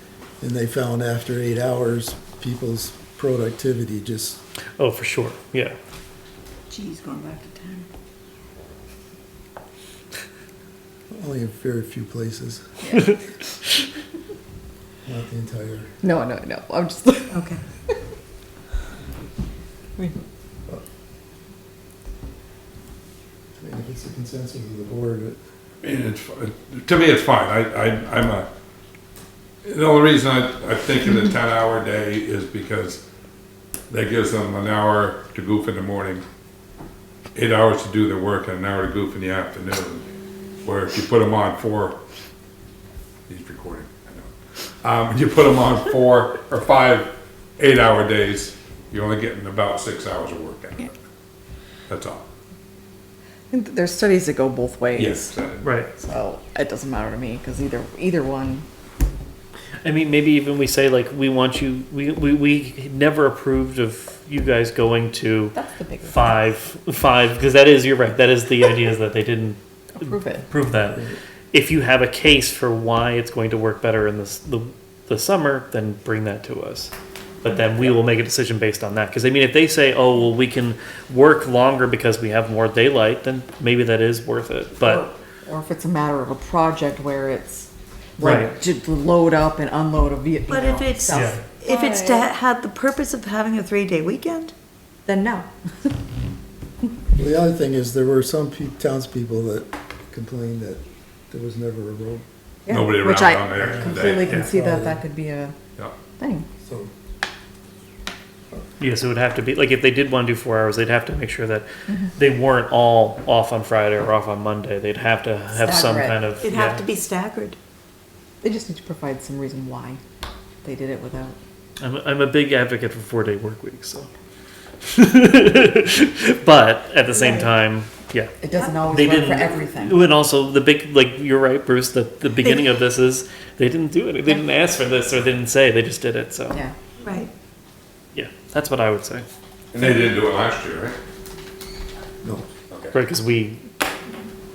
and they found after eight hours, people's productivity just, Oh, for sure. Yeah. Geez, going back to ten. only in very few places. Not the entire, No, no, no. I'm just. Okay. I mean, if it's the consensus of the board, it- I mean, it's, to me, it's fine. I, I, I'm a, the only reason I, I think of the Mm-hmm. ten hour day is because that gives them an hour to goof in the morning, eight hours to do their work and an hour to goof in the afternoon. Where if you put them on four, he's recording, I know. Um, you put them on four or five eight hour days, you're only getting about six hours of work out of it. That's all. There's studies that go both ways. So- Right. So it doesn't matter to me because either either one. I mean, maybe even we say like we want you. We we, we never approved of you guys going to That's the bigger. five five because that is you're right. That is the idea is that they didn't Approve it. prove that. If you have a case for why it's going to work better in this the the summer, then bring that to us. But then we will make a decision based on that. Because I mean, if they say, "Oh, well, we can work longer because we have more daylight," then maybe that is worth it. But or, or if it's a matter of a project where it's like Right. to load up and unload a vehicle. But if it's, Yeah. if it's to ha- have the purpose of having a three-day weekend, then no. Well, The other thing is, there were some pe- townspeople that complained that there was never a road, Yeah, Nobody Which around I on there completely today. can Yeah. see that that could be a Yeah. thing. so Yes, it would have to be, like, if they did want to do four hours, they'd have to make sure that Mm-hmm. they weren't all off on Friday or off on Monday. They'd have to have some Stagger it. kind of. it'd yeah. have to be staggered. They just need to provide some reason why they did it without. I'm, I'm a big advocate for four day work weeks, so. but at the same Right. time, yeah. It doesn't always They work didn't. for everything. And also, the big, like, you're right, Bruce, the, the beginning of this is they didn't do it. They didn't ask for this or they didn't say, they just did it, so. Yeah. Right. Yeah, that's what I would say. And they didn't do it last year, right? no, Right, because we, it